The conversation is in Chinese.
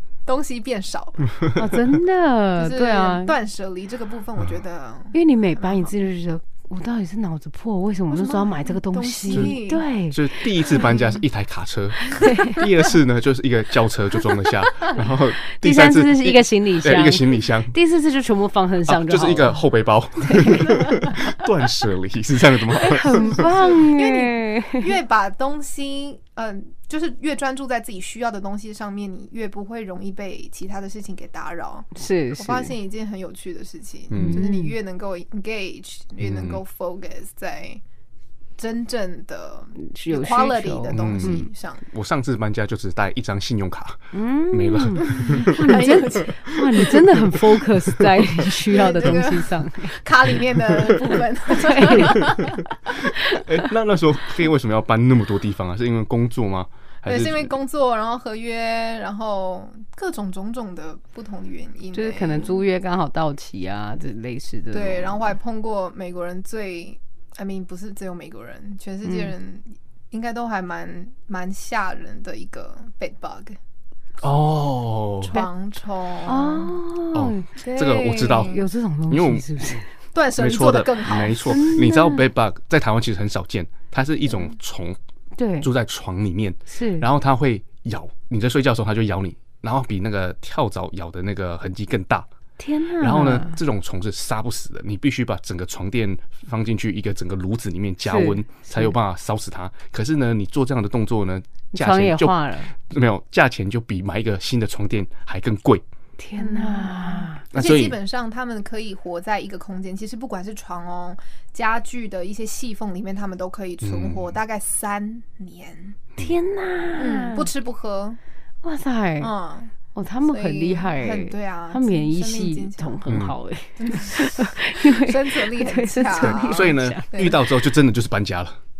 东西变少，哼，哦，真的， 就是对啊，断舍离这个部分，我觉 得因为你每搬一次就觉得。我到底是脑子破？为什么我那时候要买这个东东西？西对，就是第一次搬家是一台卡车，第二次呢就是一个轿车就装得 下，然后第三三次次是一个行李对箱，一个行李箱，第四次就全部放身啊上就是一好了个后背 包，断舍离是这样子吗？ 很棒哎，越把东西，嗯、就是越专注在自己需要的东西上面，你越不会容易被其他的事情给打扰。 是我是，发现一件很有趣的事情，嗯就是你越能够 engage，越能够 focus 在真正的嗯是有需 quality 求的东西上。我上次搬家就只带一张信用卡，嗯没了。 哇，你真哇，你真的很 focus 在 你需要的东西上， 卡里面的部分，哎、那那时候飞为什么要搬那么多地方啊？是因为工作吗？还对，是是因为工作，然后合约，然后各种种种的不同的原因，欸就是可能嗯租约刚好到期啊，这类似的。对，然后我还碰过美国人最，I mean 不是只有美国人，全世嗯界人应该都还蛮蛮吓人的一个 bed bug 哦，床虫哦，对这个我知嗯道有这种东因为我西是不是？断舍没离错做的的更好，嗯没错。你知道 bed bug 在台湾其实很少见，它是一种虫，对，住在床里面，是，然后它会咬你在睡觉的时候，它就咬你，然后比那个跳蚤咬的那个痕迹更大。天哪，然后呢，这种虫是杀不死的，你必须把整个床垫放进去一个整个炉子里面加温是，才有办法烧死它。可是呢，你做这样的动作呢，价床也钱就化了，没有，价钱就比买一个新的床垫还更贵。天哪，那而所且以基本上他们可以活在一个空间，其实不管是床哦、家具的一些细缝里面，他们都可以存嗯活大概三年，天哪，嗯，不吃不喝，哇塞， 嗯，哦，他们所以很厉害哎很，对啊他们免疫生命系坚强统很好哎，嗯 生存力很对生强，存力所 以呢，对遇到之后就真的就是搬家了，